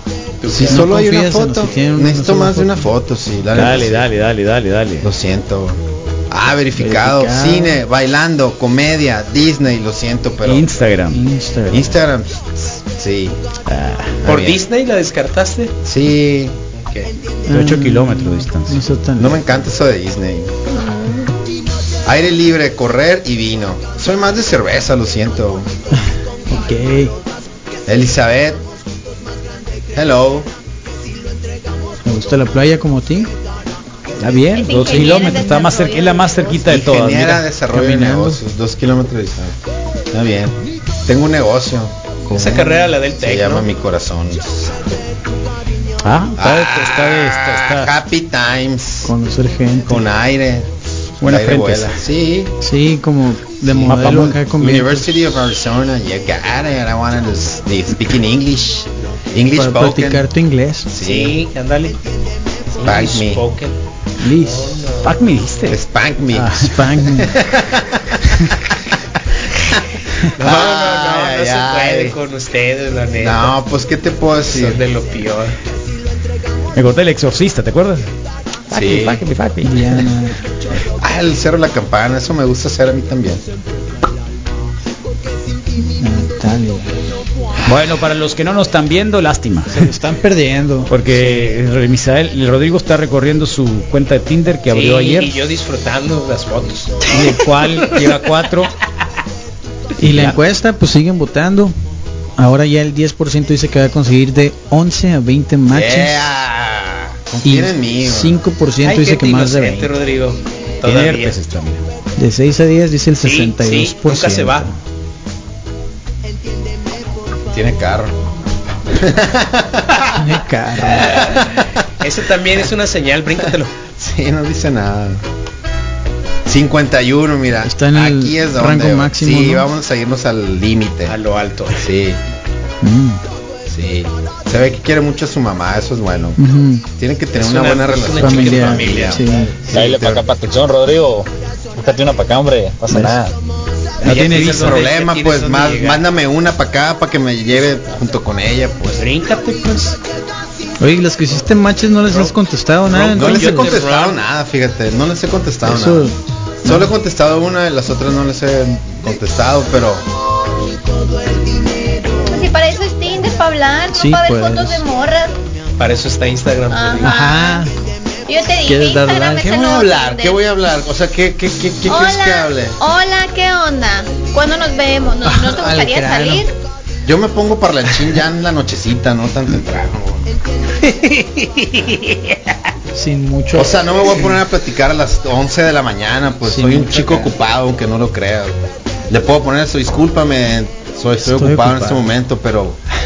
Si no solo hay una confías en los foto, que tienen una necesito sola más de foto? una foto, sí. Dale, Dale, dale, dale, dale, dale. Lo siento. Ah, verificado. Verificado. Cine, bailando, comedia, Disney, lo siento, pero. Instagram. Instagram. Instagram. Sí. Está ¿Por bien. Disney la descartaste? Sí. 8 kilómetros de distancia. No está tan No me encanta eso de Disney. Aire libre, correr y vino. Soy más de cerveza, lo siento. Ok. Elizabeth. Hello. Me gusta la playa como a ti. Está Ah, bien, Es 2 ingeniera kilómetros. de Está más cerca, es la más cerquita de todas. Ingeniera Mira, de desarrollo de caminando. negocios, dos kilómetros de distancia. Está bien. Tengo un negocio. Esa carrera la del Mm, Se Tec, llama ¿no? mi corazón. Ah, está, de- Ah, está de- está- está- Happy times. Conocer gente. Con aire. Buena El aire gente vuela. Sí. Sí, como de modelo Mapamundi. acá con University of Arizona. ah, You got it. I wanna to speak in English. English Para practicar spoken. tu inglés. Sí. andale. Spank me. Spoken. Liz. Fuck me dijiste. Spank me. Ah, spank me. No, no, no, no, Ay, se ay, puede ay. con ustedes, la neta. No, pues qué te puedo decir. Son de lo peor. Me corté el exorcista, ¿te acuerdas? Sí. Fuck me, fuck me, fuck me. Diana. Ah, el cero la campana, eso me gusta hacer a mí también. Natalia. Bueno, para los que no nos están viendo, lástima. Se lo están perdiendo. Porque el Misael, el Rodrigo está recorriendo su cuenta de Tinder que abrió Sí, ayer, Y yo disfrutando las fotos. y el cual lleva cuatro. Y la Ya. encuesta, pues siguen votando. Ahora ya el 10% dice que va a conseguir de 11 a 20 matches. Yeah. Y Confíen en mí. güey. 5% Ay, dice qué que más de inocente, 20. Rodrigo. Tiene Todavía. herpes esta mira. De 6 a 10 dice el 62%. Sí, sí, nunca se va. Tiene carro. Tiene cara. Eso también es una señal, bríncatelo. Sí, no dice nada. 51, mira. Está en el Aquí es donde. rango güey. máximo, Sí, ¿no? vamos a irnos al límite. A lo alto. Sí, Mm, sí. Se ve que quiere mucho a su mamá, eso es bueno. Mm, ujú. Tienen que tener Es una, una- buena es una relación. chica Familiar. familia. Sí. Sí, Dale te- para acá, para colchón, Rodrigo. Búscate una para acá, hombre. Pasa nada. No Ella tiene tiene visa. solo- problema, ¿Tienes pues dónde más, llegar? mándame una para acá para que me lleve junto con ella, pues. Bríncate, pues. Oye, las que hiciste matches no les has contestado nada. No les entonces. he contestado nada, fíjate, no les he contestado Eso- nada. Solo he contestado una, las otras no les he contestado, pero Pues si para eso es Tinder, para hablar, Sí, no para ver pues. fotos de morras. Para eso está Instagram. Ah. Rodrigo. Ajá. Yo te dije, ¿Quieres dar Instagram like? es ¿qué voy el a nuevo hablar? Tinder. ¿Qué voy a hablar? O sea, ¿qué, qué, qué, qué quieres Hola, que hable? hola, ¿qué onda? ¿Cuándo nos vemos? ¿No, no te Al gustaría grano. salir? Yo me pongo parlanchín ya en la nochecita, no tan temprano. Sin mucho. O sea, no me voy a poner a platicar a las 11 de la mañana, pues Sí, soy un nunca chico acá. ocupado, aunque no lo crea. Le puedo poner eso, discúlpame, soy, Estoy estoy ocupado, en ocupado. este momento, pero